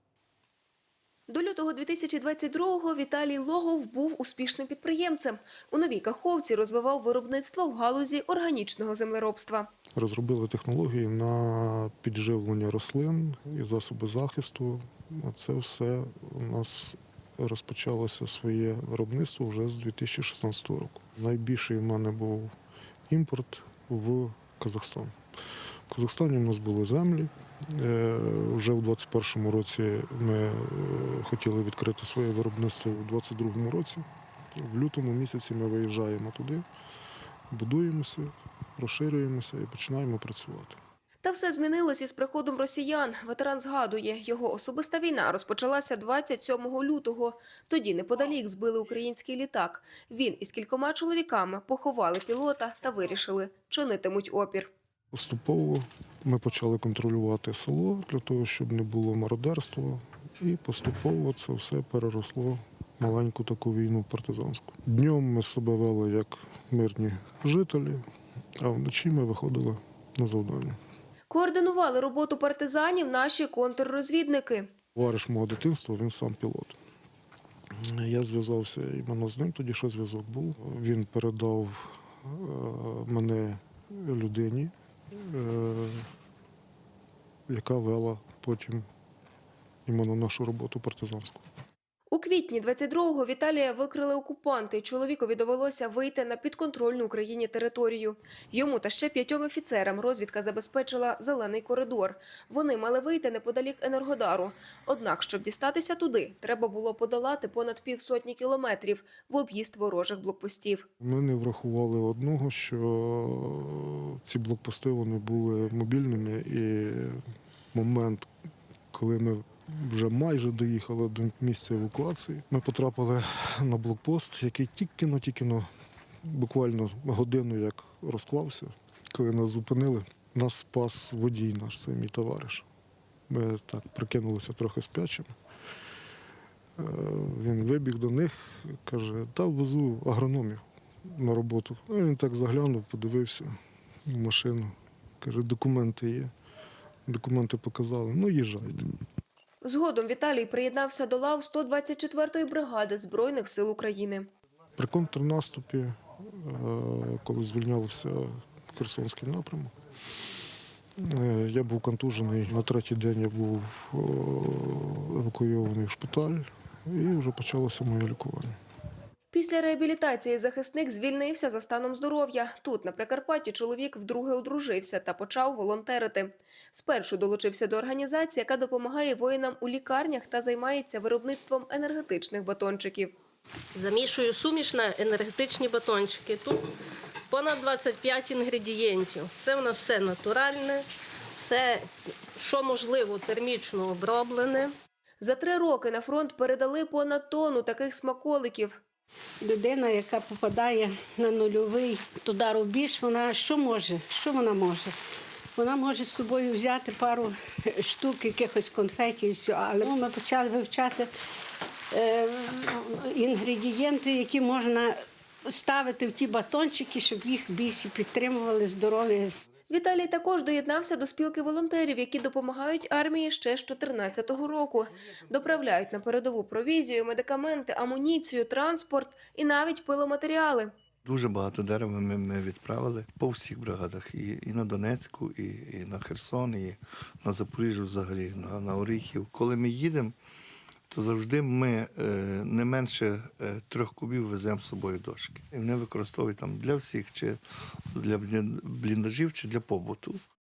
До лютого 2022-го Віталій Логов був успішним підприємцем. У новій Каховці розвивав виробництво в галузі органічного землеробства. Розробили технології на підживлення рослин і засоби захисту. Це все у нас розпочалося своє виробництво вже з 2016 року. Найбільший в мене був імпорт в Казахстан. В Казахстані в нас були землі. Е, Вже у 2021 році ми е, хотіли відкрити своє виробництво у 2022 році. В лютому місяці ми виїжджаємо туди, будуємося, розширюємося і починаємо працювати. Та все змінилось із приходом росіян. Ветеран згадує, його особиста війна розпочалася 27 лютого. Тоді неподалік збили український літак. Він із кількома чоловіками поховали пілота та вирішили чинитимуть опір. Поступово ми почали контролювати село для того, щоб не було мародерства. І поступово це все переросло в маленьку таку війну партизанську. Днем ми себе вели як мирні жителі, а вночі ми виходили на завдання. Координували роботу партизанів наші контррозвідники. Товариш мого дитинства, він сам пілот. Я зв'язався іменно з ним, тоді ще зв'язок був. Він передав е, мене людині, яка вела потім іменно нашу роботу партизанську. У квітні 22-го Віталія викрили окупанти. Чоловікові довелося вийти на підконтрольну Україні територію. Йому та ще п'ятьом офіцерам розвідка забезпечила зелений коридор. Вони мали вийти неподалік Енергодару. Однак, щоб дістатися туди, треба було подолати понад півсотні кілометрів в об'їзд ворожих блокпостів. Ми не врахували одного, що ці блокпости вони були мобільними, і момент, коли ми вже майже доїхали до місця евакуації, ми потрапили на блокпост, який тільки-но, тільки-но, буквально годину як розклався. Коли нас зупинили, нас спас водій наш, це мій товариш. Ми так прикинулися трохи спячими. Е, Він вибіг до них, каже, та везу агрономів на роботу. Ну, він так заглянув, подивився в машину. Каже, документи є. Документи показали, ну їжджайте. Згодом Віталій приєднався до лав 124-ї бригади Збройних сил України. При контрнаступі, е, коли звільнявся Херсонський напрямок, е, я був контужений. На третій день я був е, евакуйований в шпиталь і вже почалося моє лікування. Після реабілітації захисник звільнився за станом здоров'я. Тут, на Прикарпатті, чоловік вдруге одружився та почав волонтерити. Спершу долучився до організації, яка допомагає воїнам у лікарнях та займається виробництвом енергетичних батончиків. Замішую суміш на енергетичні батончики. Тут понад 25 інгредієнтів. Це в нас все натуральне, все, що можливо, термічно оброблене. За три роки на фронт передали понад тонну таких смаколиків. Людина, яка попадає на нульовий туди рубіж, вона що може? Що вона може? Вона може з собою взяти пару штук, якихось конфетів, але ми почали вивчати е, інгредієнти, які можна ставити в ті батончики, щоб їх більше підтримували здоров'я. Віталій також доєднався до спілки волонтерів, які допомагають армії ще з 2014 року. Доправляють на передову провізію, медикаменти, амуніцію, транспорт і навіть пиломатеріали. Дуже багато дерева ми, ми відправили по всіх бригадах, і, і на Донецьку, і, і на Херсон, і на Запоріжжя взагалі, на, на Оріхів. Коли ми їдемо, то завжди ми е, не менше е, трьох кубів веземо з собою дошки. І вони використовують там для всіх, чи для бліндажів, чи для побуту.